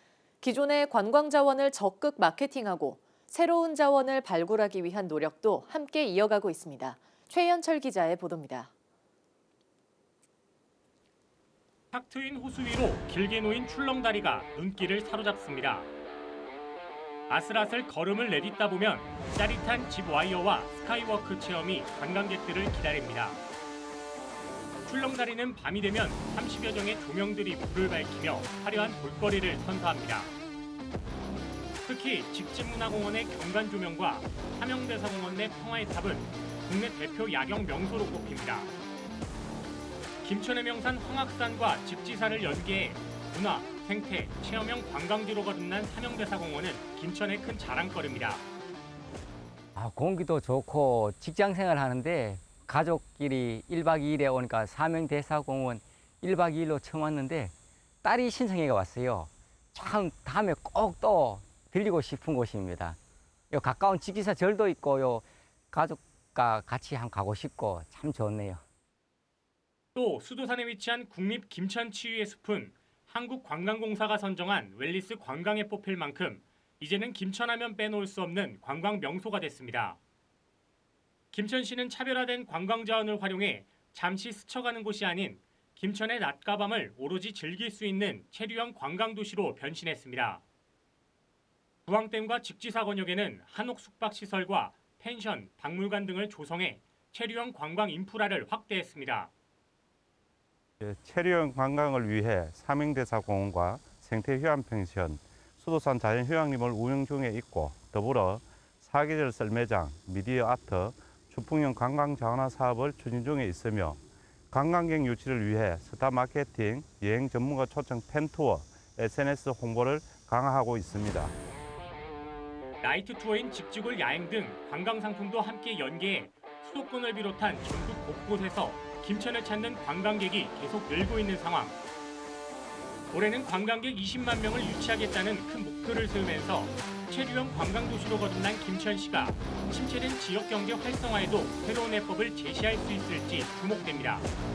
기존의 관광 자원을 적극 마케팅하고 새로운 자원을 발굴하기 위한 노력도 함께 이어가고 있습니다. 최현철 기자의 보도입니다. 탁 트인 호수 위로 길게 놓인 출렁다리가 눈길을 사로잡습니다. 아슬아슬 걸음을 내딛다 보면 짜릿한 집 와이어와 스카이워크 체험이 관광객들을 기다립니다. 출렁다리는 밤이 되면 30여 정의 조명들이 불을 밝히며 화려한 볼거리를 선사합니다. 특히 직진문화공원의 경관 조명과 삼형대사공원 내 평화의 탑은 국내 대표 야경 명소로 꼽힙니다. 김천의 명산 황악산과 직지사를 연계해 문화, 생태, 체험형 관광지로 거듭난 삼형대사공원은 김천의 큰 자랑거리입니다. 아, 공기도 좋고 직장 생활 하는데 가족끼리 1박 2일에 오니까 사명대사공원 1박 2일로 처음 왔는데 딸이 신청해가 왔어요. 참 다음에 꼭 또 들리고 싶은 곳입니다. 요 가까운 직지사 절도 있고 요 가족과 같이 한번 가고 싶고 참 좋네요. 또 수도산에 위치한 국립 김천치유의 숲은 한국관광공사가 선정한 웰리스 관광에 뽑힐 만큼 이제는 김천하면 빼놓을 수 없는 관광 명소가 됐습니다. 김천시는 차별화된 관광 자원을 활용해 잠시 스쳐가는 곳이 아닌 김천의 낮과 밤을 오로지 즐길 수 있는 체류형 관광 도시로 변신했습니다. 부항댐과 직지사 권역에는 한옥 숙박 시설과 펜션, 박물관 등을 조성해 체류형 관광 인프라를 확대했습니다. 예, 체류형 관광을 위해 삼행대사공원과 생태휴양펜션, 수도산 자연휴양림을 운영 중에 있고 더불어 사계절 썰매장, 미디어 아트, 주풍형 관광 자원화 사업을 추진 중에 있으며 관광객 유치를 위해 스타 마케팅, 여행 전문가 초청 팬투어, SNS 홍보를 강화하고 있습니다. 나이트 투어인 직지굴 야행 등 관광 상품도 함께 연계해 수도권을 비롯한 전국 곳곳에서 김천을 찾는 관광객이 계속 늘고 있는 상황. 올해는 관광객 20만 명을 유치하겠다는 큰 목표를 세우면서 체류형 관광 도시로 거듭난 김천시가 침체된 지역 경제 활성화에도 새로운 해법을 제시할 수 있을지 주목됩니다.